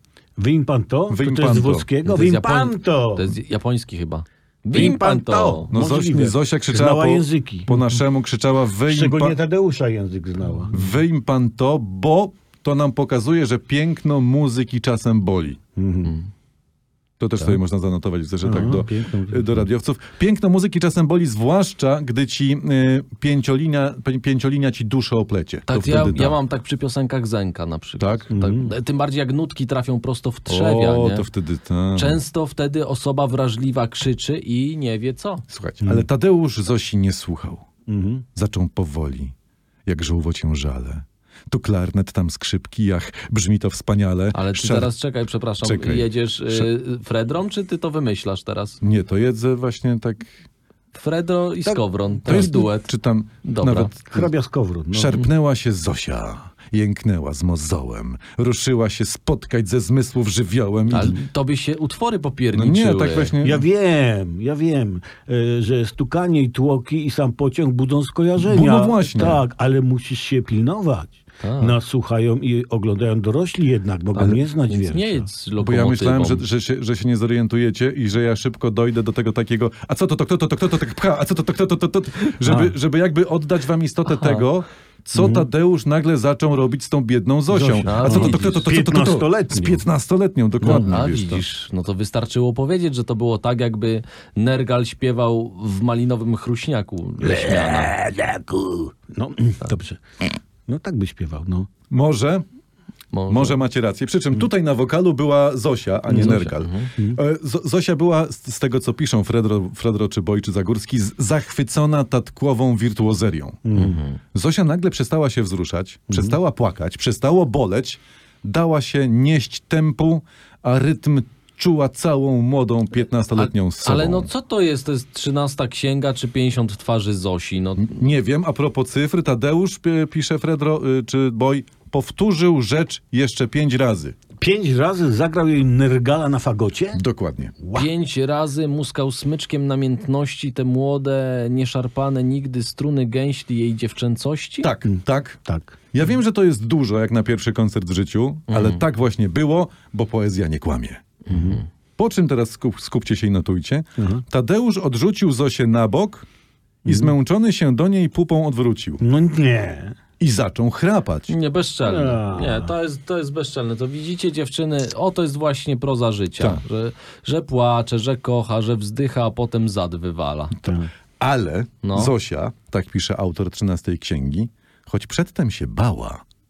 Wyjm pan to? Wyjm to, to jest pan z to. To włoskiego? jest Wyjm Japoń- pan to! To jest japoński chyba. Wim pan to! No Zoś, Możliwe. Zosia krzyczała Znała po, języki. po naszemu, krzyczała wyjm Szczególnie pan, Tadeusza język znała. wyjm pan to, bo to nam pokazuje, że piękno muzyki czasem boli. To też sobie można zanotować w zeszytach Mhm. Tak? Aha, do, piękno muzyki. do radiowców. Piękno muzyki czasem boli, zwłaszcza gdy ci y, pięciolinia, pięciolinia ci duszę oplecie. Tak, to ja, wtedy ja tak. mam tak przy piosenkach Zenka na przykład. Tak? Tym bardziej jak nutki trafią prosto w trzewia, o, nie? to wtedy tak. Często wtedy osoba wrażliwa krzyczy i nie wie co. Słuchajcie, ale Mhm. Tadeusz Zosi nie słuchał. Mhm. Zaczął powoli, jak żółwo ciężale. Tu klarnet, tam skrzypki, ach, brzmi to wspaniale. Ale ty Szar- teraz czekaj, przepraszam, Czekaj. jedziesz y, Fredrą, czy ty to wymyślasz teraz? Nie, to jedzę właśnie tak... Fredro i Skowron, to To jest duet. Tak. Czy tam Dobra. nawet... Hrabia z kowrut. No. Szarpnęła się Zosia, jęknęła z mozołem, ruszyła się spotkać ze zmysłów żywiołem. i- Ale tobie się utwory No popierniczyły. nie, tak właśnie... Ja wiem, ja wiem, e, że stukanie i tłoki i sam pociąg budzą skojarzenia. Bu- no właśnie. Tak, ale musisz się pilnować. Tak. nas słuchają i oglądają dorośli jednak, mogą nie znać Więc wiersza. nie jest No Bo ja lokomotywą. myślałem, że, że, się, że się nie zorientujecie i że ja szybko dojdę do tego takiego, a co to, to kto to, to kto to tak pcha, a co to, to kto to, to, to, to żeby, żeby jakby oddać wam istotę tego, co Mhm. Tadeusz nagle zaczął robić z tą biedną Zosią. Zosią. A co to, to widzisz. kto to, to, to, to, to, to, to Piętnastoletnią. Z piętnastoletnią, dokładnie. No, A wiesz, to. widzisz, no no to wystarczyło powiedzieć, że to było tak, jakby Nergal śpiewał w malinowym chruśniaku leśniana. Eee, No, Tak. dobrze. No tak by śpiewał, no. Może... Może macie rację. Przy Mhm. czym tutaj na wokalu była Zosia, a nie Nergal. E, Z- Zosia była, z z tego co piszą Fredro, Fredro czy Boj czy Zagórski, z- zachwycona tatkową wirtuozerią. Mhm. Zosia nagle przestała się wzruszać, przestała płakać, przestało boleć, dała się nieść tempu, a rytm czuła całą młodą 15-letnią sobą. Ale no co to jest? To jest 13 księga czy 50 twarzy Zosi? No, Nie wiem, a propos cyfr, Tadeusz, y, pisze Fredro y, czy Boj, powtórzył rzecz jeszcze pięć razy. Pięć razy zagrał jej Nergala na fagocie? Dokładnie. Pięć razy muskał smyczkiem namiętności te młode, nieszarpane nigdy struny gęśli jej dziewczęcości? Tak, tak, Tak. Ja wiem, że to jest dużo jak na pierwszy koncert w życiu, ale tak właśnie było, bo poezja nie kłamie. Po czym teraz skup, skupcie się i notujcie. Tadeusz odrzucił Zosię na bok i zmęczony się do niej pupą odwrócił. No nie. I zaczął chrapać. Nie, bezczelne. A. Nie, to jest, to jest bezczelne. To widzicie, dziewczyny, o to jest właśnie proza życia. Tak. Że, że płacze, że kocha, że wzdycha, a potem zad wywala. Tak. Ale No. Zosia, tak pisze autor 13 księgi, choć przedtem się bała,